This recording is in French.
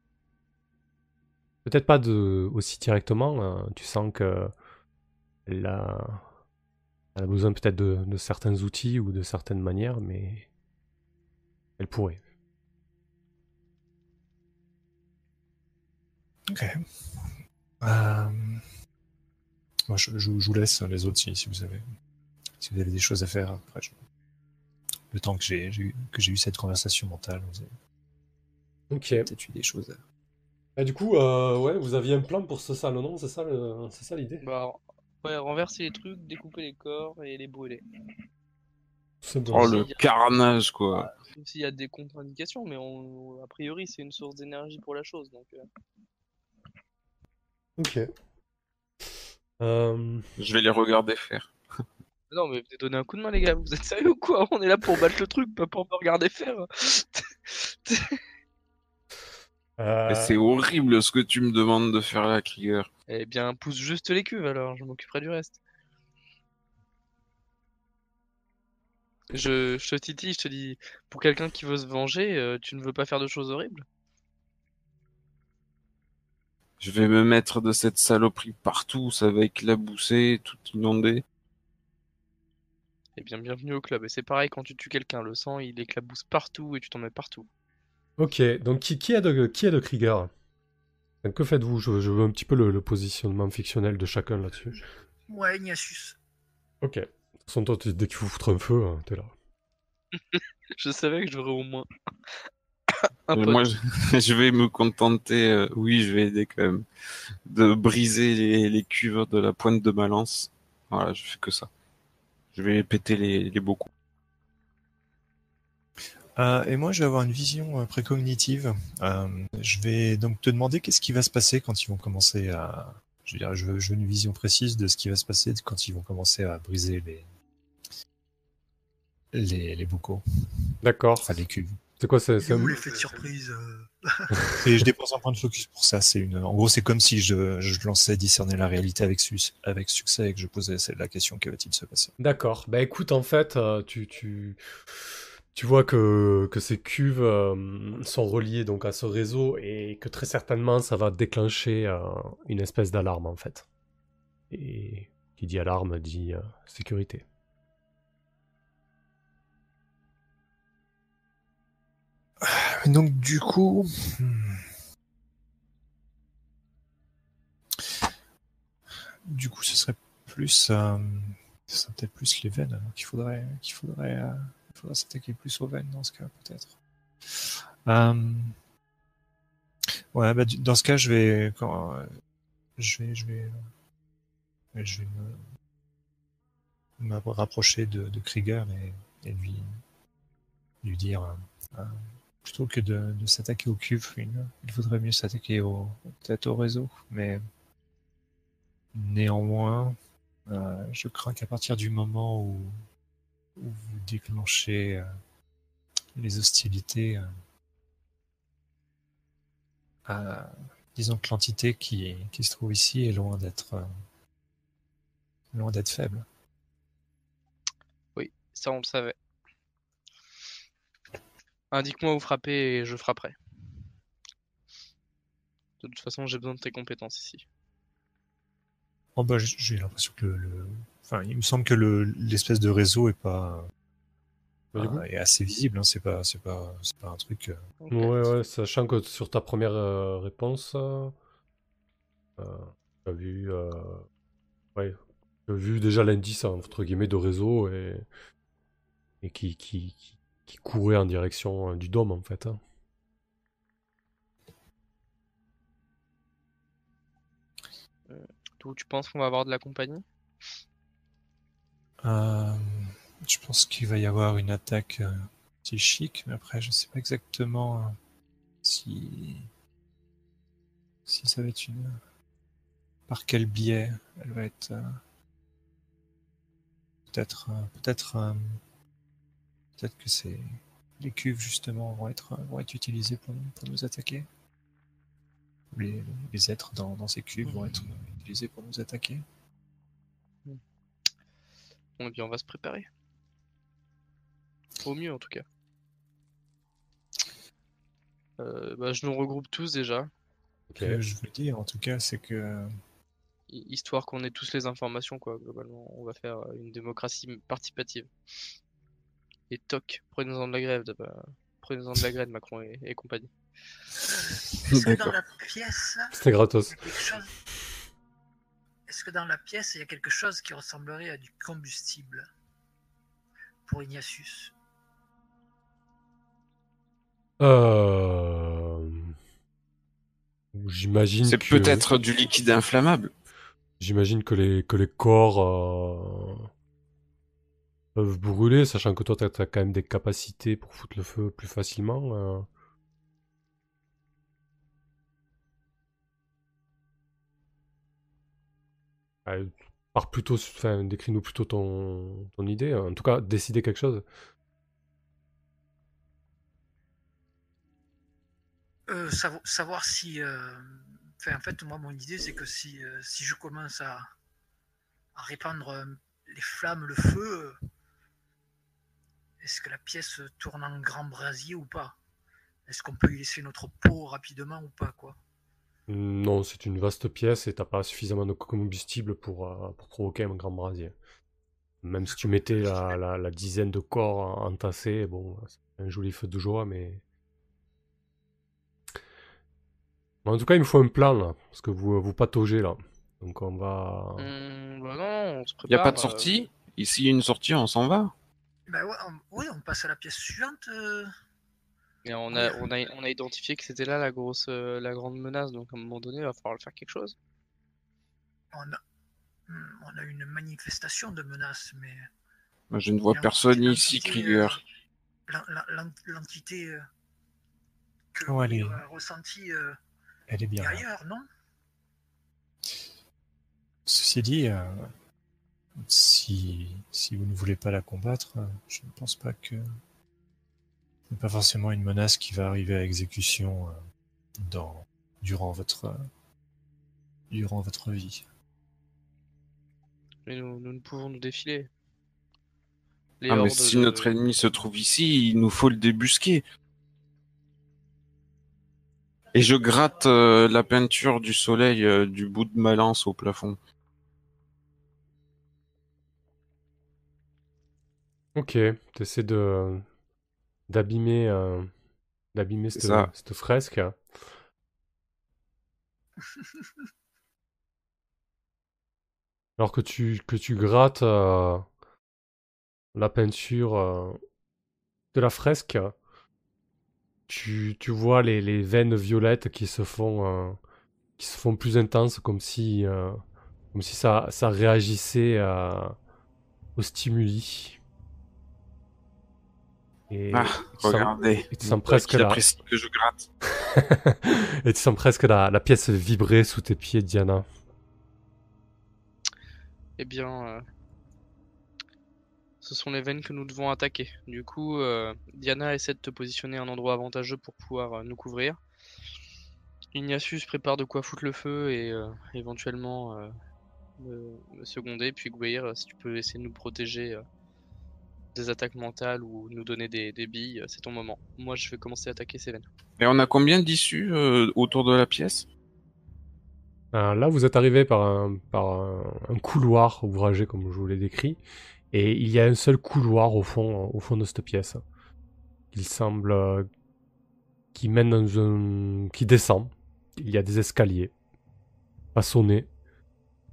Peut-être pas aussi directement, hein, tu sens que elle a, besoin peut-être de certains outils ou de certaines manières, mais elle pourrait. Ok. Euh... Moi, je, je- je vous laisse les autres si, si vous avez si vous avez des choses à faire après. je- Le temps que j'ai eu que j'ai eu cette conversation mentale, vous avez Ok. peut-être eu des choses. À... Et du coup, euh, ouais, vous aviez un plan pour ce salon, non C'est ça, le... c'est ça l'idée? Bah, ouais, renverser les trucs, découper les corps et les brûler. C'est bon. Oh, le carnage, quoi. S'il y a des contre-indications, mais on... a priori, c'est une source d'énergie pour la chose. Donc, euh, Ok. Euh, Je vais les regarder faire. Non, mais venez donner un coup de main, les gars. Vous êtes sérieux ou quoi? On est là pour battre le truc, pas pour me regarder faire. euh, C'est horrible ce que tu me demandes de faire là, Krieger. eh bien, pousse juste les cuves alors, je m'occuperai du reste. Je, je te titille, je te dis, pour quelqu'un qui veut se venger, euh, tu ne veux pas faire de choses horribles? Je vais me mettre de cette saloperie partout, ça va éclabousser, tout inonder. Eh bien, bienvenue au club. Et c'est pareil, quand tu tues quelqu'un, le sang, il éclabousse partout et tu t'en mets partout. Ok, donc qui, qui est de, qui est de Krieger? Donc, Que faites-vous? Je, je veux un petit peu le, le positionnement fictionnel de chacun là-dessus. Ouais, Ignatius. Ok. De toute façon, toi, dès qu'il faut foutre un feu, hein, t'es là. Je savais que j'aurais au moins. moi, je, je vais me contenter, euh, oui, je vais aider quand même, de briser les, les cuves de la pointe de balance. Voilà, je fais que ça. Je vais péter les, les beaux coups. Euh, et moi, je vais avoir une vision euh, précognitive. Euh, je vais donc te demander qu'est-ce qui va se passer quand ils vont commencer à. Je veux dire, je veux, je veux une vision précise de ce qui va se passer quand ils vont commencer à briser les les, les bocaux, D'accord. enfin les cuves. C'est quoi c'est, Et c'est où un- l'effet de surprise Et je dépense un point de focus pour ça. C'est une. En gros, c'est comme si je, je lançais discerner la réalité avec, su- avec succès et que je posais la question que va-t-il se passer? D'accord. Bah écoute, en fait, euh, tu, tu, tu vois que, que ces cuves euh, sont reliées donc à ce réseau et que très certainement ça va déclencher euh, une espèce d'alarme en fait. Et qui dit alarme dit euh, sécurité. Donc du coup, hmm. du coup, ce serait plus, euh, ce serait peut-être plus les veines qu'il faudrait, qu'il faudrait, euh, faudrait s'attaquer plus aux veines dans ce cas peut-être. Euh, ouais, bah, dans ce cas, je vais, euh, je vais, je vais, je vais me, rapprocher de, Krieger et, lui, lui dire. Plutôt que de, s'attaquer au cube, il, il vaudrait mieux s'attaquer au peut-être au réseau. Mais néanmoins, euh, je crains qu'à partir du moment où, vous déclenchez euh, les hostilités, euh, disons que l'entité qui, qui se trouve ici est loin d'être loin d'être faible. Oui, ça on le savait. Indique-moi où frapper et je frapperai. De toute façon, j'ai besoin de tes compétences ici. Oh bah, j'ai l'impression que le, le- enfin, il me semble que le, l'espèce de réseau est pas, Bah, coup- est assez visible. Hein, c'est pas, c'est pas, c'est pas un truc. euh. Ouais, ouais, sachant que sur ta première euh, réponse, euh, tu as vu, euh, ouais, tu as vu déjà l'indice entre guillemets de réseau et, et qui, qui, qui, qui courait en direction euh, du dôme en fait. hein. D'où tu penses qu'on va avoir de la compagnie? Euh, je pense qu'il va y avoir une attaque euh, psychique, mais après, je sais pas exactement euh, si si ça va être une par quel biais elle va être. euh, Peut-être, euh, peut-être, euh, peut-être que c'est les cuves justement vont être vont être utilisées pour, nous- pour nous attaquer. Les, les êtres dans, dans ces cuves vont être utilisés pour nous attaquer. Bon, eh bien, on va se préparer. Au mieux, en tout cas. Euh, bah, je nous regroupe tous déjà, Ok. Ce que je veux dire en tout cas, c'est que hi- histoire qu'on ait tous les informations, quoi. Globalement, on va faire une démocratie participative. Et toc, prenez-en de la grève, d'abord. prenez-en de la graine, Macron et, et compagnie. Est-ce que dans la pièce, C'était il gratos. y a quelque chose Est-ce que dans la pièce, il y a quelque chose qui ressemblerait à du combustible pour Ignatius? Euh... J'imagine C'est que peut-être du liquide inflammable. j'imagine que les que les corps euh, peuvent brûler, sachant que toi t'as as quand même des capacités pour foutre le feu plus facilement. euh. Ouais, pars plutôt, enfin, décris-nous plutôt ton, idée. En tout cas, décider quelque chose. Euh, savo- savoir si. euh, en fait, moi, mon idée, c'est que si, euh, si je commence à, à répandre les flammes, le feu, est-ce que la pièce tourne en grand brasier ou pas? Est-ce qu'on peut y laisser notre peau rapidement ou pas, quoi? Non, c'est une vaste pièce et t'as pas suffisamment de combustible pour, euh, pour provoquer un grand brasier. Même si tu mettais la, la- la dizaine de corps entassés, bon, c'est un joli feu de joie, mais... En tout cas, il me faut un plan, là, parce que vous, vous pataugez, là. Donc on va... Hum, bah non, on se Il n'y a pas de euh, sortie? Ici, il y a une sortie, on s'en va. Ben ouais, on, passe à la pièce suivante. euh. Et on a, on a, on a identifié que c'était là la grosse, euh, la grande menace, donc à un moment donné, il va falloir faire quelque chose. On a, hmm, on a une manifestation de menaces, mais. Moi, Je ne vois personne ici, Krieger. euh, l'en- l'en- l'en- L'entité euh, que Oh, avez ressentie euh, elle est bien. est là. ailleurs, non? Ceci dit, euh, si, si vous ne voulez pas la combattre, euh, je ne pense pas que ce n'est pas forcément une menace qui va arriver à exécution euh, dans, durant votre euh, durant votre vie. Mais nous, nous ne pouvons nous défiler. Les Ah, mais si de- notre ennemi se trouve ici, il nous faut le débusquer. Et je gratte euh, la peinture du soleil euh, du bout de ma lance au plafond. Ok, t'essaies de... d'abîmer... euh, d'abîmer cette, cette fresque. Alors que tu, que tu grattes euh, la peinture euh, de la fresque, tu, tu vois les, les veines violettes qui se font, qui se font plus intenses, comme si, comme si ça, ça réagissait au stimuli. Et, Ah, tu sens- regardez. et tu sens presque la- que je gratte. et tu sens presque la, la pièce vibrer sous tes pieds, Diana. Eh bien, euh, ce sont les veines que nous devons attaquer. Du coup, euh, Diana essaie de te positionner à un endroit avantageux pour pouvoir euh, nous couvrir. Ignatius prépare de quoi foutre le feu et euh, éventuellement euh, me, me seconder. Puis Gweir, euh, si tu peux essayer de nous protéger euh, des attaques mentales ou nous donner des, des billes, euh, c'est ton moment. Moi, je vais commencer à attaquer ces veines. Et on a combien d'issues euh, autour de la pièce? Euh, là, vous êtes arrivé par un, par un, un couloir ouvragé, comme je vous l'ai décrit. Et il y a un seul couloir au fond, au fond de cette pièce. Il semble euh, qui mène dans un. qui descend. Il y a des escaliers. Façonnés.